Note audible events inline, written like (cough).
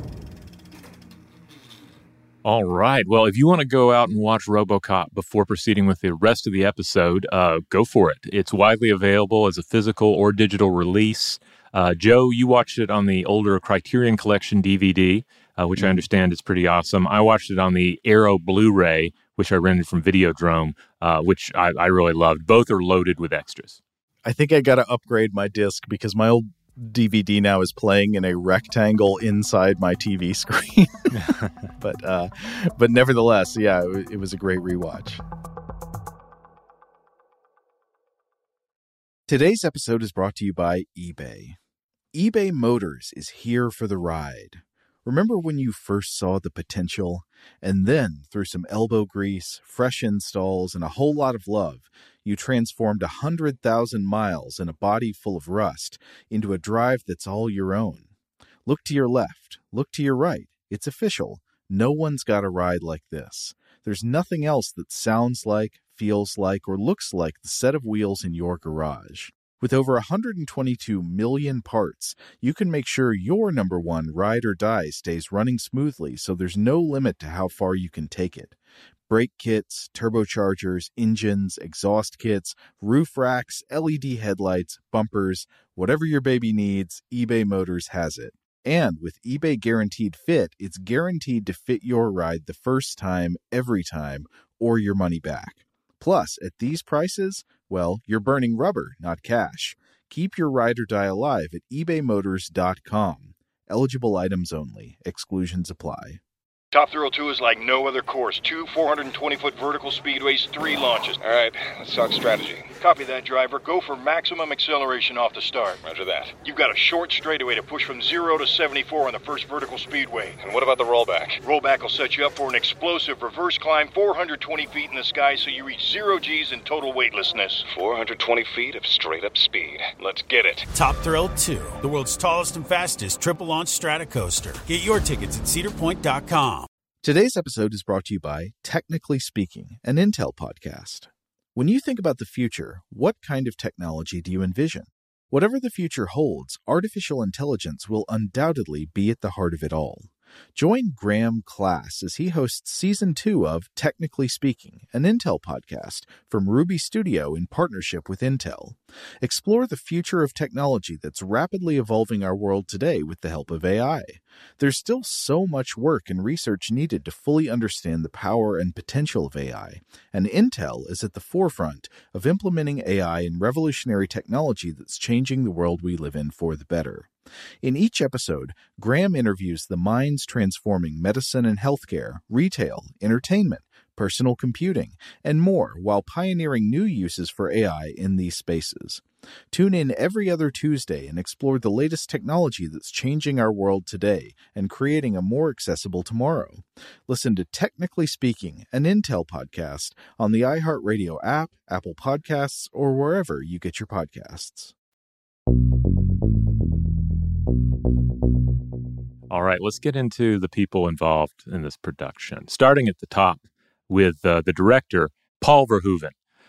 All right. Well, if you want to go out and watch Robocop before proceeding with the rest of the episode, uh, go for it. It's widely available as a physical or digital release. Uh, Joe, you watched it on the older Criterion Collection DVD, uh, which I understand is pretty awesome. I watched it on the Arrow Blu-ray, which I rented from Videodrome, uh, which I, I really loved. Both are loaded with extras. I think I got to upgrade my disc because my old DVD now is playing in a rectangle inside my TV (laughs) screen. (laughs) but uh, but nevertheless, yeah, it, it was a great rewatch. Today's episode is brought to you by eBay. eBay Motors is here for the ride. Remember when you first saw the potential? And then, through some elbow grease, fresh installs, and a whole lot of love, you transformed a 100,000 miles and a body full of rust into a drive that's all your own. Look to your left, look to your right. It's official. No one's got a ride like this. There's nothing else that sounds like, feels like, or looks like the set of wheels in your garage. With over 122 million parts, you can make sure your number one ride or die stays running smoothly so there's no limit to how far you can take it. Brake kits, turbochargers, engines, exhaust kits, roof racks, LED headlights, bumpers, whatever your baby needs, eBay Motors has it. And with eBay Guaranteed Fit, it's guaranteed to fit your ride the first time, every time, or your money back. Plus, at these prices, well, you're burning rubber, not cash. Keep your ride or die alive at ebaymotors.com. Eligible items only. Exclusions apply. Top Thrill 2 is like no other course. Two 420 foot vertical speedways, three launches. All right, let's talk strategy. Copy that, driver. Go for maximum acceleration off the start. Roger that. You've got a short straightaway to push from 0 to 74 on the first vertical speedway. And what about the rollback? Rollback will set you up for an explosive reverse climb 420 feet in the sky so you reach 0 G's in total weightlessness. 420 feet of straight up speed. Let's get it. Top Thrill 2, the world's tallest and fastest triple launch strata coaster. Get your tickets at cedarpoint.com. Today's episode is brought to you by Technically Speaking, an Intel podcast. When you think about the future, what kind of technology do you envision? Whatever the future holds, artificial intelligence will undoubtedly be at the heart of it all. Join Graham Class as he hosts season two of Technically Speaking, an Intel podcast from Ruby Studio in partnership with Intel. Explore the future of technology that's rapidly evolving our world today with the help of AI. There's still so much work and research needed to fully understand the power and potential of AI, and Intel is at the forefront of implementing AI in revolutionary technology that's changing the world we live in for the better. In each episode, Graham interviews the minds transforming medicine and healthcare, retail, entertainment, personal computing, and more while pioneering new uses for AI in these spaces. Tune in every other Tuesday and explore the latest technology that's changing our world today and creating a more accessible tomorrow. Listen to Technically Speaking, an Intel podcast on the iHeartRadio app, Apple Podcasts, or wherever you get your podcasts. All right, let's get into the people involved in this production. Starting at the top with uh, the director, Paul Verhoeven,